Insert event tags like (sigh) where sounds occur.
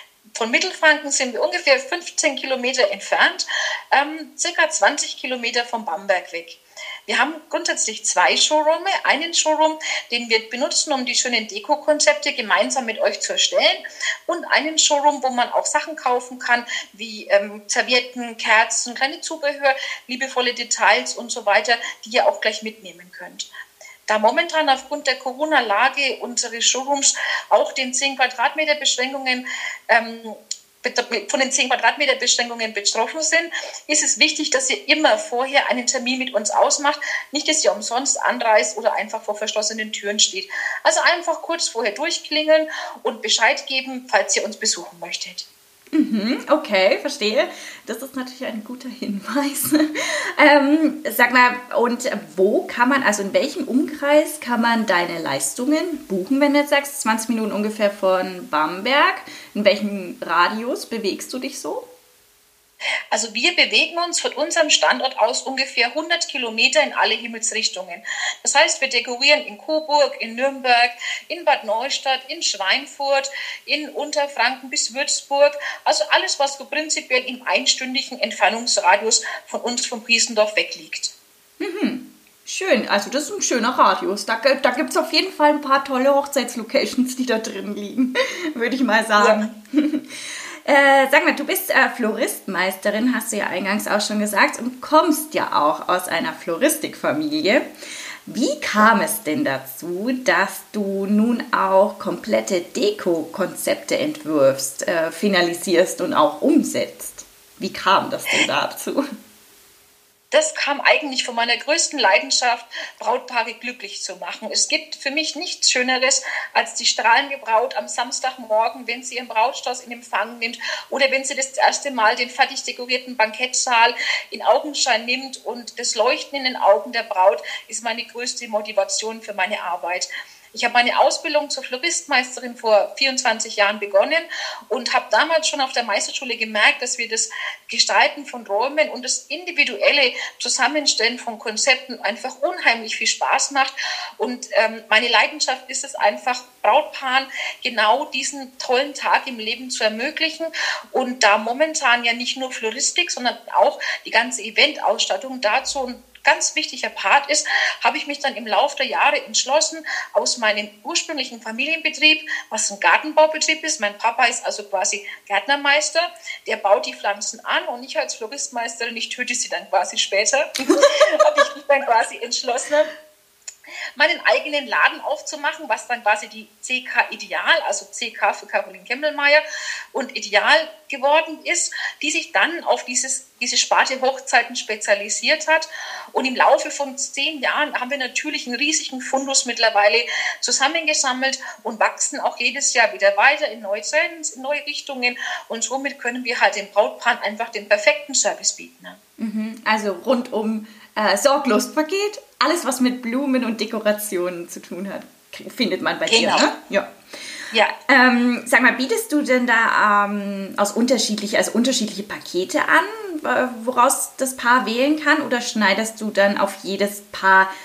Von Mittelfranken sind wir ungefähr 15 Kilometer entfernt, ähm, circa 20 Kilometer vom Bamberg weg. Wir haben grundsätzlich zwei Showrooms. Einen Showroom, den wir benutzen, um die schönen Deko-Konzepte gemeinsam mit euch zu erstellen. Und einen Showroom, wo man auch Sachen kaufen kann, wie ähm, Servietten, Kerzen, kleine Zubehör, liebevolle Details und so weiter, die ihr auch gleich mitnehmen könnt. Da momentan aufgrund der Corona-Lage unsere Showrooms auch den 10 Quadratmeter Beschränkungen ähm, von den 10 Quadratmeter Beschränkungen betroffen sind, ist es wichtig, dass ihr immer vorher einen Termin mit uns ausmacht. Nicht, dass ihr umsonst anreist oder einfach vor verschlossenen Türen steht. Also einfach kurz vorher durchklingeln und Bescheid geben, falls ihr uns besuchen möchtet. Mhm, okay, verstehe. Das ist natürlich ein guter Hinweis. (laughs) ähm, sag mal, und wo kann man, also in welchem Umkreis kann man deine Leistungen buchen, wenn du jetzt sagst, 20 Minuten ungefähr von Bamberg? In welchem Radius bewegst du dich so? Also wir bewegen uns von unserem Standort aus ungefähr 100 Kilometer in alle Himmelsrichtungen. Das heißt, wir dekorieren in Coburg, in Nürnberg, in Bad Neustadt, in Schweinfurt, in Unterfranken bis Würzburg. Also alles, was so prinzipiell im einstündigen Entfernungsradius von uns vom Priesendorf wegliegt. Mhm. Schön, also das ist ein schöner Radius. Da, da gibt es auf jeden Fall ein paar tolle Hochzeitslocations, die da drin liegen, (laughs) würde ich mal sagen. Ja. (laughs) Äh, sag mal, du bist äh, Floristmeisterin, hast du ja eingangs auch schon gesagt, und kommst ja auch aus einer Floristikfamilie. Wie kam es denn dazu, dass du nun auch komplette Deko-Konzepte entwirfst, äh, finalisierst und auch umsetzt? Wie kam das denn dazu? Das kam eigentlich von meiner größten Leidenschaft, Brautpaare glücklich zu machen. Es gibt für mich nichts Schöneres als die strahlende Braut am Samstagmorgen, wenn sie ihren Brautstrauß in Empfang nimmt oder wenn sie das erste Mal den fertig dekorierten Bankettsaal in Augenschein nimmt und das Leuchten in den Augen der Braut ist meine größte Motivation für meine Arbeit. Ich habe meine Ausbildung zur Floristmeisterin vor 24 Jahren begonnen und habe damals schon auf der Meisterschule gemerkt, dass wir das Gestalten von Räumen und das individuelle Zusammenstellen von Konzepten einfach unheimlich viel Spaß macht. Und ähm, meine Leidenschaft ist es einfach, Brautpaaren genau diesen tollen Tag im Leben zu ermöglichen. Und da momentan ja nicht nur Floristik, sondern auch die ganze Eventausstattung dazu ganz wichtiger Part ist, habe ich mich dann im Laufe der Jahre entschlossen, aus meinem ursprünglichen Familienbetrieb, was ein Gartenbaubetrieb ist, mein Papa ist also quasi Gärtnermeister, der baut die Pflanzen an und ich als Floristmeisterin, ich töte sie dann quasi später, (laughs) habe ich mich dann quasi entschlossen, meinen eigenen Laden aufzumachen, was dann quasi die CK Ideal, also CK für Caroline Kemmelmeier und Ideal geworden ist, die sich dann auf dieses, diese Sparte Hochzeiten spezialisiert hat. Und im Laufe von zehn Jahren haben wir natürlich einen riesigen Fundus mittlerweile zusammengesammelt und wachsen auch jedes Jahr wieder weiter in neue Trends, in neue Richtungen. Und somit können wir halt den Brautpaaren einfach den perfekten Service bieten. Ne? Mhm. Also rundum äh, Sorglospaket, alles was mit Blumen und Dekorationen zu tun hat, findet man bei genau. dir. Ne? Ja. Ja. Ähm, sag mal, bietest du denn da ähm, aus unterschiedliche, also unterschiedliche Pakete an, woraus das Paar wählen kann, oder schneidest du dann auf jedes Paar